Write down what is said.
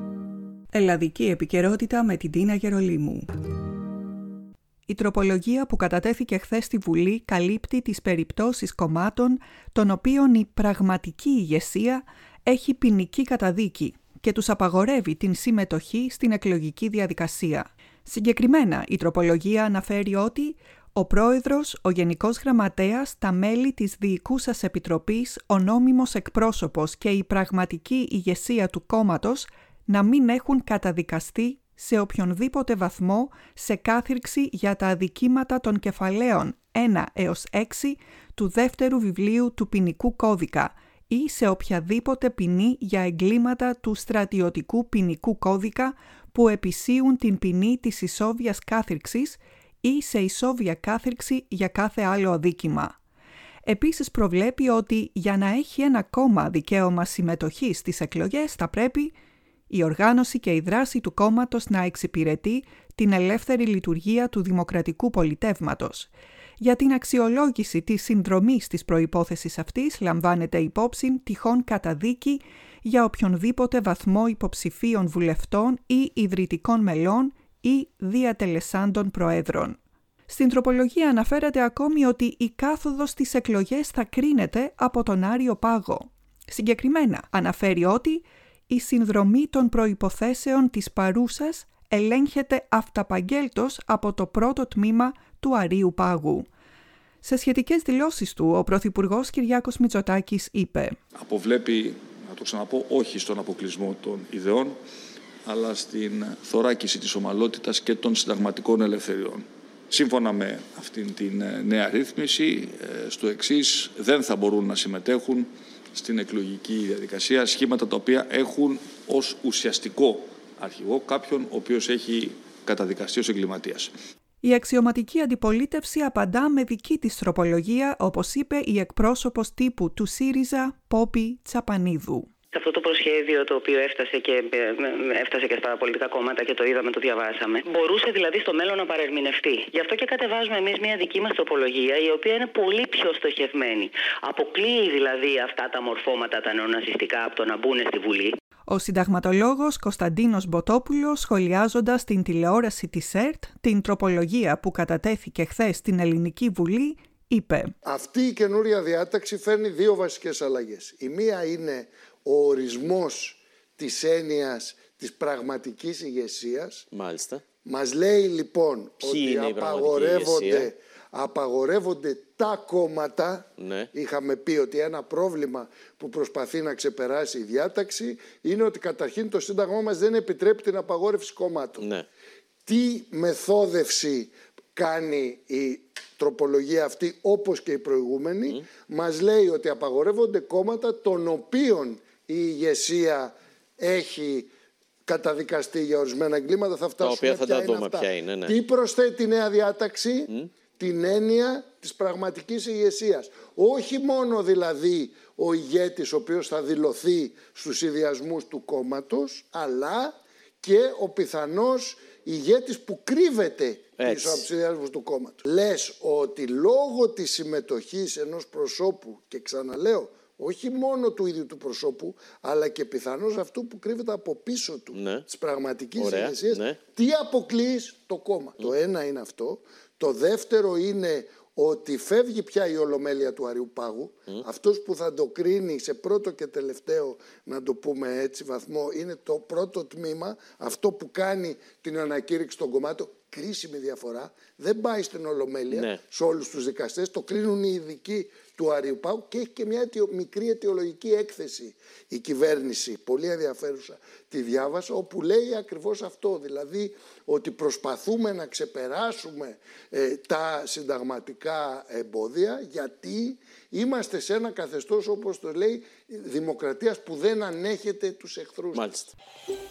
Ελλαδική επικαιρότητα με την Τίνα Γερολίμου. Η τροπολογία που κατατέθηκε χθες στη Βουλή καλύπτει τις περιπτώσεις κομμάτων των οποίων η πραγματική ηγεσία έχει ποινική καταδίκη και τους απαγορεύει την συμμετοχή στην εκλογική διαδικασία. Συγκεκριμένα, η τροπολογία αναφέρει ότι ο πρόεδρος, ο γενικός γραμματέας, τα μέλη της διοικούσας επιτροπής, ο νόμιμος εκπρόσωπος και η πραγματική ηγεσία του κόμματος να μην έχουν καταδικαστεί σε οποιονδήποτε βαθμό σε κάθυρξη για τα αδικήματα των κεφαλαίων 1 έως 6 του δεύτερου βιβλίου του ποινικού κώδικα ή σε οποιαδήποτε ποινή για εγκλήματα του στρατιωτικού ποινικού κώδικα που επισύουν την ποινή της ισόβιας κάθυρξης ή σε ισόβια κάθριξη για κάθε άλλο αδίκημα. Επίσης προβλέπει ότι για να έχει ένα κόμμα δικαίωμα συμμετοχής στις εκλογές θα πρέπει η οργάνωση και η δράση του κόμματος να εξυπηρετεί την ελεύθερη λειτουργία του δημοκρατικού πολιτεύματος. Για την αξιολόγηση της συνδρομής της προϋπόθεσης αυτής λαμβάνεται υπόψη τυχόν καταδίκη για οποιονδήποτε βαθμό υποψηφίων βουλευτών ή ιδρυτικών μελών ή διατελεσάντων προέδρων. Στην τροπολογία αναφέρεται ακόμη ότι η κάθοδος στις εκλογές θα κρίνεται από τον Άριο Πάγο. Συγκεκριμένα αναφέρει ότι η συνδρομή των προϋποθέσεων της παρούσας ελέγχεται αυταπαγγέλτος από το πρώτο τμήμα του Αρίου Πάγου. Σε σχετικές δηλώσεις του, ο Πρωθυπουργός Κυριάκος Μητσοτάκης είπε «Αποβλέπει, να το ξαναπώ, όχι στον αποκλεισμό των ιδεών, αλλά στην θωράκιση της ομαλότητας και των συνταγματικών ελευθεριών. Σύμφωνα με αυτήν την ε, νέα ρύθμιση, ε, στο εξής δεν θα μπορούν να συμμετέχουν στην εκλογική διαδικασία σχήματα τα οποία έχουν ως ουσιαστικό αρχηγό κάποιον ο οποίος έχει καταδικαστεί ως εγκληματίας. Η αξιωματική αντιπολίτευση απαντά με δική της τροπολογία, όπως είπε η εκπρόσωπος τύπου του ΣΥΡΙΖΑ, Πόπη Τσαπανίδου σε αυτό το προσχέδιο το οποίο έφτασε και, ε, έφτασε και στα πολιτικά κόμματα και το είδαμε, το διαβάσαμε. Μπορούσε δηλαδή στο μέλλον να παρερμηνευτεί. Γι' αυτό και κατεβάζουμε εμείς μια δική μας τροπολογία η οποία είναι πολύ πιο στοχευμένη. Αποκλείει δηλαδή αυτά τα μορφώματα τα νεοναζιστικά από το να μπουν στη Βουλή. Ο συνταγματολόγος Κωνσταντίνος Μποτόπουλος σχολιάζοντας την τηλεόραση της ΕΡΤ την τροπολογία που κατατέθηκε χθες στην Ελληνική Βουλή είπε Αυτή η καινούρια διάταξη φέρνει δύο βασικές αλλαγές. Η μία είναι ο ορισμός της έννοιας της πραγματικής ηγεσίας. Μάλιστα. Μας λέει λοιπόν ότι απαγορεύονται, απαγορεύονται τα κόμματα. Ναι. Είχαμε πει ότι ένα πρόβλημα που προσπαθεί να ξεπεράσει η διάταξη είναι ότι καταρχήν το Σύνταγμα μας δεν επιτρέπει την απαγόρευση κομμάτων. Ναι. Τι μεθόδευση κάνει η τροπολογία αυτή όπως και η προηγούμενη; Mm. μας λέει ότι απαγορεύονται κόμματα των οποίων η ηγεσία έχει καταδικαστεί για ορισμένα εγκλήματα. Θα φτάσουμε θα τα δούμε ποια είναι. Ναι. Τι προσθέτει η νέα διάταξη, την έννοια της πραγματικής ηγεσίας. Όχι μόνο δηλαδή ο ηγέτης ο οποίος θα δηλωθεί στους ιδιασμούς του κόμματος, αλλά και ο πιθανός ηγέτης που κρύβεται πίσω από τους ιδιασμούς του κόμματος. Λες ότι λόγω της συμμετοχής ενός προσώπου, και ξαναλέω, όχι μόνο του ίδιου του προσώπου, αλλά και πιθανώς αυτού που κρύβεται από πίσω του, ναι. της πραγματικής ηγεσίας, ναι. τι αποκλείς το κόμμα. Το ένα είναι αυτό. Το δεύτερο είναι ότι φεύγει πια η ολομέλεια του Αριού Πάγου. Mm. Αυτός που θα το κρίνει σε πρώτο και τελευταίο, να το πούμε έτσι, βαθμό, είναι το πρώτο τμήμα, αυτό που κάνει την ανακήρυξη των κομμάτων, κρίσιμη διαφορά, δεν πάει στην Ολομέλεια ναι. σε όλους τους δικαστές, το κρίνουν οι ειδικοί του Αριουπάου και έχει και μια μικρή αιτιολογική έκθεση η κυβέρνηση, πολύ ενδιαφέρουσα, τη διάβασα, όπου λέει ακριβώς αυτό, δηλαδή ότι προσπαθούμε να ξεπεράσουμε ε, τα συνταγματικά εμπόδια γιατί είμαστε σε ένα καθεστώς όπως το λέει δημοκρατίας που δεν ανέχεται τους εχθρούς. Μάλιστα.